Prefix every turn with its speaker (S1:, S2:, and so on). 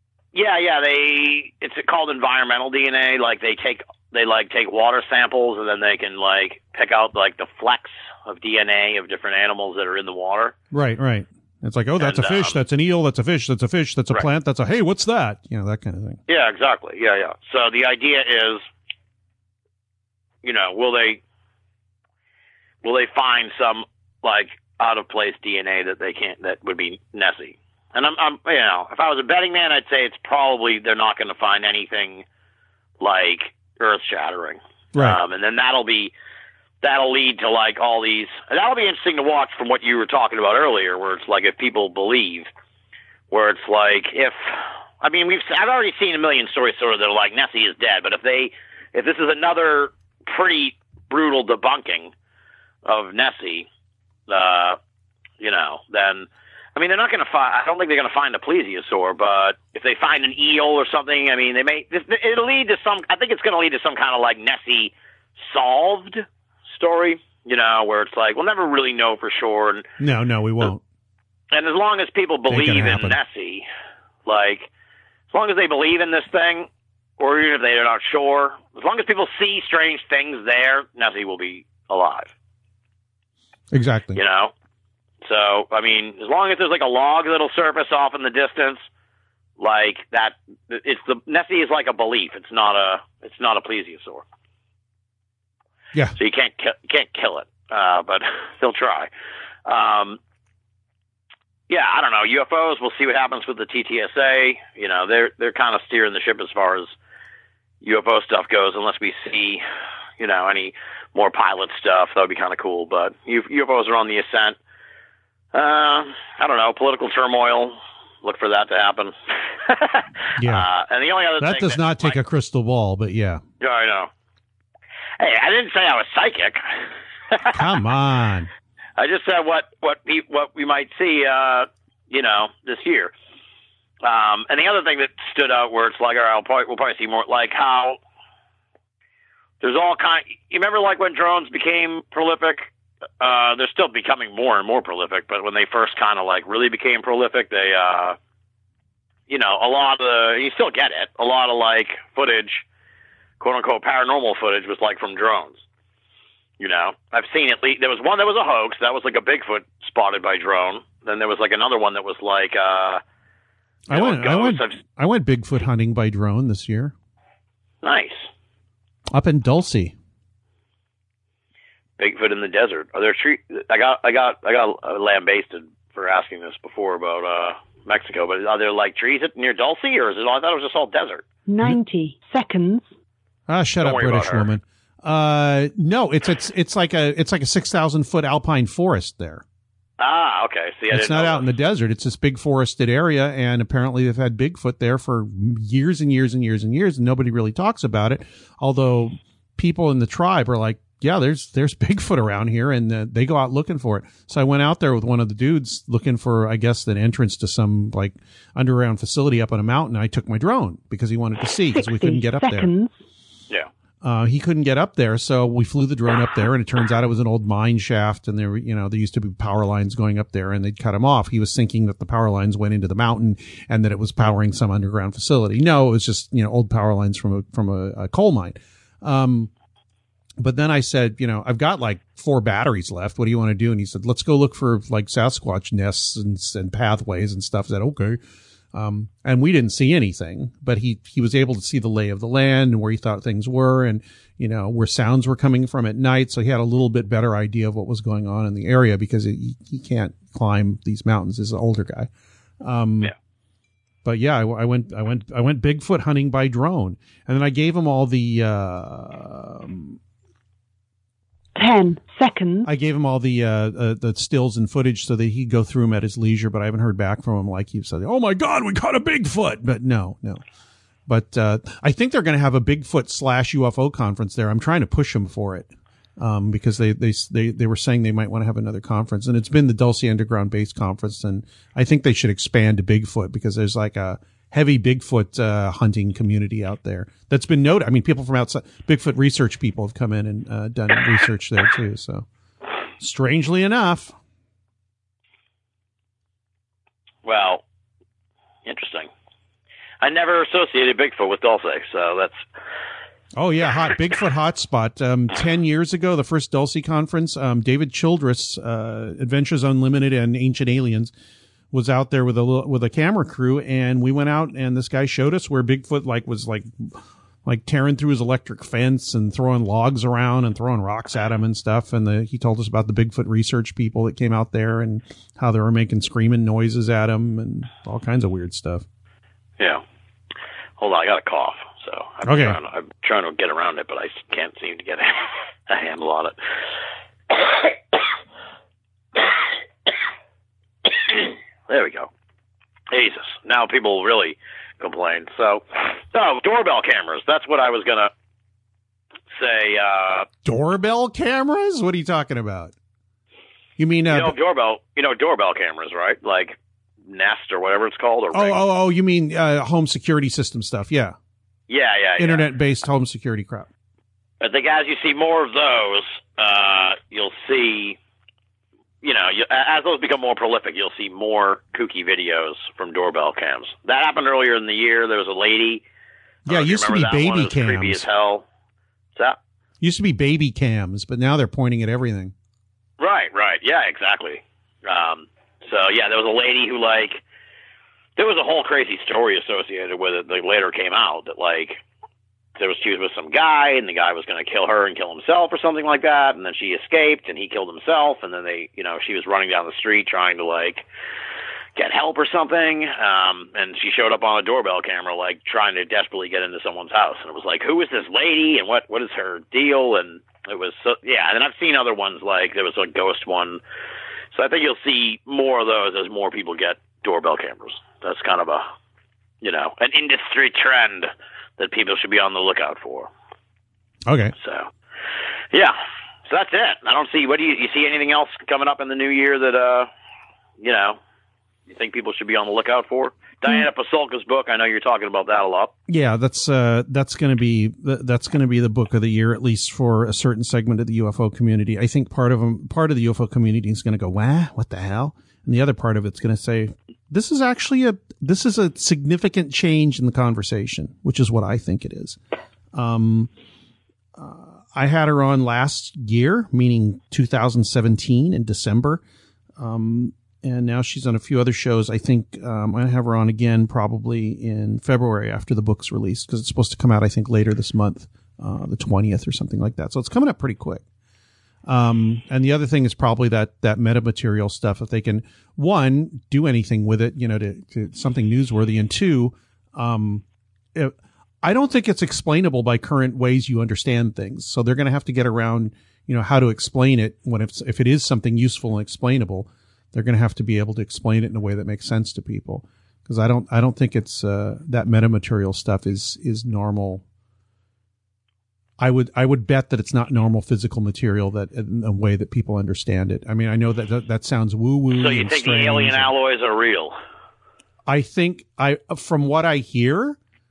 S1: Yeah, yeah. They it's called environmental DNA. Like they take they like take water samples and then they can like pick out like the flecks of DNA of different animals that are in the water.
S2: Right, right. It's like, oh, that's
S1: And,
S2: a fish,
S1: um,
S2: that's an eel, that's a fish, that's a fish, that's a
S1: Right.
S2: plant, that's a hey, what's that? You know, that kind of thing.
S1: Yeah, exactly. Yeah, yeah. So the idea is, you know, will they will they find some like out of place DNA that they can't that would be Nessie? And I'm, I'm, you know, if I was a betting man, I'd say it's probably they're not going to find anything like earth shattering.
S2: Right.
S1: Um, and then that'll be that'll lead to like all these. And that'll be interesting to watch from what you were talking about earlier, where it's like if people believe, where it's like if I mean we've I've already seen a million stories sort of that are like Nessie is dead, but if they if this is another pretty brutal debunking of Nessie, uh, you know, then I mean they're not going to find. I don't think they're going to find a plesiosaur, but if they find an eel or something, I mean they may. This, it'll lead to some. I think it's going to lead to some kind of like Nessie solved story. You know, where it's like we'll never really know for sure, and
S2: No, no, we won't.
S1: and as long as people believe in
S2: happen.
S1: Nessie, like as long as they believe in this thing, or even if they're not sure, as long as people see strange things there, Nessie will be alive.
S2: Exactly.
S1: You know. So I mean, as long as there's like a log that'll surface off in the distance, like that, it's the Nessie is like a belief. It's not a. It's not a plesiosaur.
S2: Yeah.
S1: So you can't ki- can't kill it, uh, but they'll try. Um, yeah, I don't know UFOs. We'll see what happens with the TTSA. You know, they're they're kind of steering the ship as far as UFO stuff goes, unless we see, you know, any more pilot stuff. That would be kind of cool. But UFOs are on the ascent. Uh, I don't know political turmoil. Look for that to happen.
S2: Yeah.
S1: Uh, and the only other
S2: that
S1: thing
S2: does not take a crystal ball, but yeah.
S1: Yeah, I know. Hey, I didn't say I was psychic.
S2: Come on.
S1: I just said what what we what we might see, uh, you know, this year. Um, and the other thing that stood out, where it's like, all right, I'll probably, we'll probably see more, like how there's all kind. You remember, like when drones became prolific. Uh, they're still becoming more and more prolific, but when they first kind of like really became prolific, they, uh, you know, a lot of the you still get it. A lot of like footage quote unquote paranormal footage was like from drones. You know, I've seen at least there was one that was a hoax. That was like a Bigfoot spotted by drone. Then there was like another one that was like uh
S2: I went, I went,
S1: I've-
S2: I went Bigfoot hunting by drone this year
S1: nice.
S2: Up in Dulce.
S1: Bigfoot in the desert. Are there tree? I got I got I got lambasted for asking this before about uh Mexico, but are there like trees near Dulce, or is it? all I thought it was just all desert.
S3: 90 seconds.
S2: Ah, shut
S1: Don't
S2: up, British woman. Uh, no, it's it's it's like a it's like a six thousand foot alpine forest there.
S1: Ah, okay. See, I
S2: it's
S1: didn't
S2: not
S1: know
S2: out in the desert. It's this big forested area, and apparently they've had Bigfoot there for years and years and years and years, and nobody really talks about it. Although people in the tribe are like, "Yeah, there's there's Bigfoot around here," and uh, they go out looking for it. So I went out there with one of the dudes looking for, I guess, an entrance to some like underground facility up on a mountain. I took my drone because he wanted to see because we couldn't get up there.
S3: seconds.
S1: Yeah.
S2: Uh, he couldn't get up there, so we flew the drone up there, and it turns out it was an old mine shaft, and there, you know, there used to be power lines going up there, and they'd cut him off. He was thinking that the power lines went into the mountain and that it was powering some underground facility. No, it was just you know old power lines from a from a, a coal mine. Um, but then I said, you know, I've got like four batteries left. What do you want to do? And he said, let's go look for like Sasquatch nests and, and pathways and stuff. I said, okay. Um, and we didn't see anything, but he, he was able to see the lay of the land and where he thought things were and, you know, where sounds were coming from at night. So he had a little bit better idea of what was going on in the area because he, he can't climb these mountains as an older guy. Um,
S1: Yeah.
S2: but yeah, I, I went, I went, I went Bigfoot hunting by drone and then I gave him all the, uh,
S3: 10 seconds.
S2: I gave him all the uh, uh, the stills and footage so that he'd go through them at his leisure, but I haven't heard back from him. Like he said, "Oh my God, we caught a Bigfoot!" But no, no. But uh, I think they're going to have a Bigfoot slash UFO conference there. I'm trying to push them for it um, because they, they they they were saying they might want to have another conference, and it's been the Dulce Underground Base conference, and I think they should expand to Bigfoot because there's like a heavy Bigfoot uh, hunting community out there that's been noted. I mean, people from outside Bigfoot research people have come in and uh, done research there too. So, strangely enough,
S1: Well, interesting. I never associated Bigfoot with Dulce, so that's
S2: Oh yeah, hot Bigfoot hotspot. Um, ten years ago, the first Dulce conference, um, David Childress, uh, Adventures Unlimited and Ancient Aliens, was out there with a little, with a camera crew, and we went out, and this guy showed us where Bigfoot like was like like tearing through his electric fence and throwing logs around and throwing rocks at him and stuff. And the, he told us about the Bigfoot research people that came out there and how they were making screaming noises at him and all kinds of weird stuff.
S1: yeah. Hold on, I got a cough, so I'm
S2: Okay.
S1: trying to, I'm trying to get around it, but I can't seem to get a, a handle on it. There we go. Jesus. Now people really complain. So, oh, doorbell cameras. That's what I was gonna say. Uh,
S2: Doorbell cameras? What are you talking about? You mean uh,
S1: you know, doorbell. You know, doorbell cameras, right? Like Nest or whatever it's called. Or
S2: Oh,
S1: Ring.
S2: oh, oh, you mean uh, home security system stuff? Yeah,
S1: yeah, yeah, yeah.
S2: internet-based home security crap.
S1: I think as you see more of those, uh, you'll see, you know, you, as those become more prolific, you'll see more kooky videos from doorbell cams. That happened earlier in the year. There was a lady.
S2: Yeah, it used to be
S1: remember that one.
S2: baby
S1: was Creepy as
S2: cams.
S1: hell. What's that?
S2: Used to be baby cams, but now they're pointing at everything.
S1: Right, right. Yeah, exactly. Um, so yeah, there was a lady who like there was a whole crazy story associated with it that later came out that like there was she was with some guy and the guy was going to kill her and kill himself or something like that and then she escaped and he killed himself and then they you know she was running down the street trying to like get help or something um and she showed up on a doorbell camera like trying to desperately get into someone's house and it was like who is this lady and what what is her deal? And it was so yeah and i've seen other ones like there was a ghost one. So i think you'll see more of those as more people get doorbell cameras. That's kind of a you know an industry trend that people should be on the lookout for
S2: Okay.
S1: so yeah so that's it i don't see what do you you see anything else coming up in the new year that uh you know you think people should be on the lookout for diana pasulka's book i know you're talking about that a lot
S2: Yeah, that's uh, that's going to be that's going to be the book of the year, at least for a certain segment of the UFO community. I think part of them, part of the UFO community is going to go, "Wow, what the hell?" and the other part of it's going to say, "This is actually a this is a significant change in the conversation," which is what I think it is. Um, uh, I had her on last year, meaning 2017 in December. Um, and now she's on a few other shows. I think um, I have her on again probably in February after the book's released because it's supposed to come out I think later this month, uh, the twentieth or something like that. So it's coming up pretty quick. Um, and the other thing is probably that that meta material stuff. If they can one do anything with it, you know, to, to something newsworthy, and two, um, it, I don't think it's explainable by current ways you understand things. So they're going to have to get around, you know, how to explain it when it's if it is something useful and explainable they're going to have to be able to explain it in a way that makes sense to people because I don't I don't think it's uh, that metamaterial stuff is is normal. I would I would bet that it's not normal physical material that in a way that people understand it. I mean, I know that that, that sounds woo woo.
S1: So you think the alien alloys are real?
S2: I think I from what I hear,